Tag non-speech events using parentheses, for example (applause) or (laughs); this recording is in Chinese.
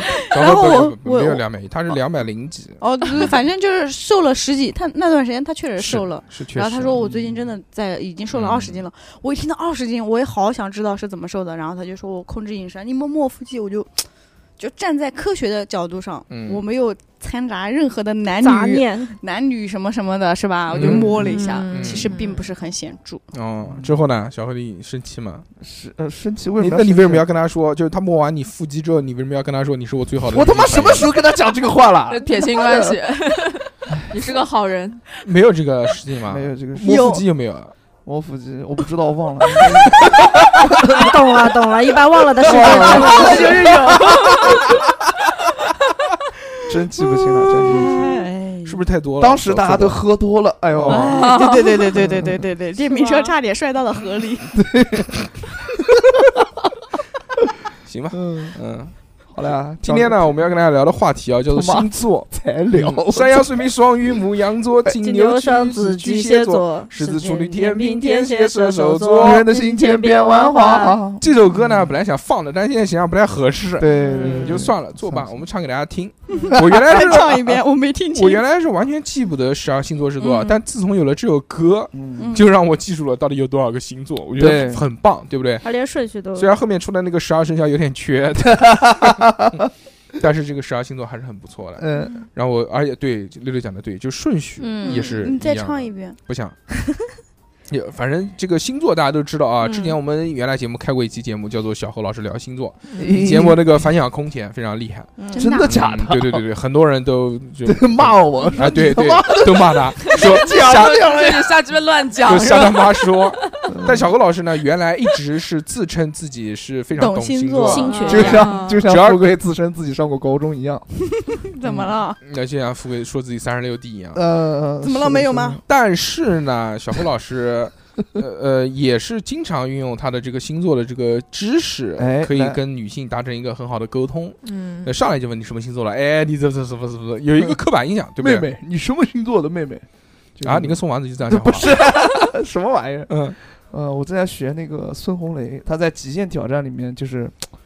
然后我后没有我两百一，他是两百零几，哦，对对，反正就是瘦了十几，他那段时间他确实瘦了。是确实。然后他说我最近真的在已经瘦了嗯二十斤了，我一听到二十斤，我也好想知道是怎么瘦的。然后他就说我控制饮食，你摸摸我腹肌，我就就站在科学的角度上，嗯我没有掺杂任何的男杂女念，男女什么什么的，是吧？我就嗯摸了一下，嗯其实并不是很显著。哦，之后呢？小何你生气吗？是呃生气为你什么？那你为什么要？跟他说？就是他摸完你腹肌之后，你为什么要跟他说你是我最好的女我朋友？他妈什么时候跟他讲这个话 (laughs) 了这？撇清关系。你是个好人，没有这个事情吗？没有这个事，摸腹肌有没有啊？我腹肌我不知道，我忘了。嗯 (laughs) 懂了懂了，一般忘了的事情哦 (laughs) 忘了就是这种。真记不清了，真记不清。哎是不是太多了？当时大家都喝。喝多了，哎呦，哦 (laughs) 对对对对对对对对，电瓶车吗差点摔到了河里。行吧，嗯，嗯，好嘞，啊，今天呢，我们要跟大家聊的话题啊，叫做他妈星座。 (laughs) 才聊 (laughs) 山羊、水瓶、双鱼、母羊座、金哎金牛、牛、双双子、子、巨巨蟹蟹座。座、狮子狮子处女天秤天天蝎蝎、射射手手座人的心千变万化。这首歌呢，本来想放的，但是现在想想不太合适，对嗯对，也就算了，作算罢。了我们唱给大家听。我原来再是 (laughs) 唱一遍，我没听清。我原来是完全记不得十二星座是多少，嗯但自从有了这首歌，嗯，就让我记住了到底有多少个星座，我觉得对很棒，对不对？他连顺序都虽然后面出的那个十二生肖有点缺，但是这个十二星座还是很不错的。嗯，然后我，而且对六六讲的对，就顺序嗯也是你再一样的唱一遍。不想。也反正这个星座大家都知道啊，嗯之前我们原来节目开过一期节目，叫做小侯老师聊星座，结果那个反响空前，非常厉害。真嗯真真的的假嗯对的？对对对，很多人都 (laughs) 就骂我啊，对对你他， (laughs) 都骂他说讲瞎都讲了开始瞎鸡巴乱讲就，是瞎吧？他妈说。 (laughs) 但小何老师呢，原来一直是自称自己是非常懂星星座 (laughs) 新学就一样像就像只要富贵自称自己上过高中一样。怎么了？那就像富贵说自己三十六 D 一样。呃，嗯怎么了是的没有吗？但是呢，小何老师。呃呃，也是经常运用他的这个星座的这个知识，哎可以来跟女性达成一个很好的沟通。嗯那，上来就问你什么星座了？哎，你这这什么什么？有一个刻板印象，对是不的妹对？妹，你什么星座的妹妹？就是啊，你跟宋丸子就这样讲话？ (laughs) 不是啊什么玩意儿？嗯，呃，我正在学那个孙红雷，他在《极限挑战》里面就是。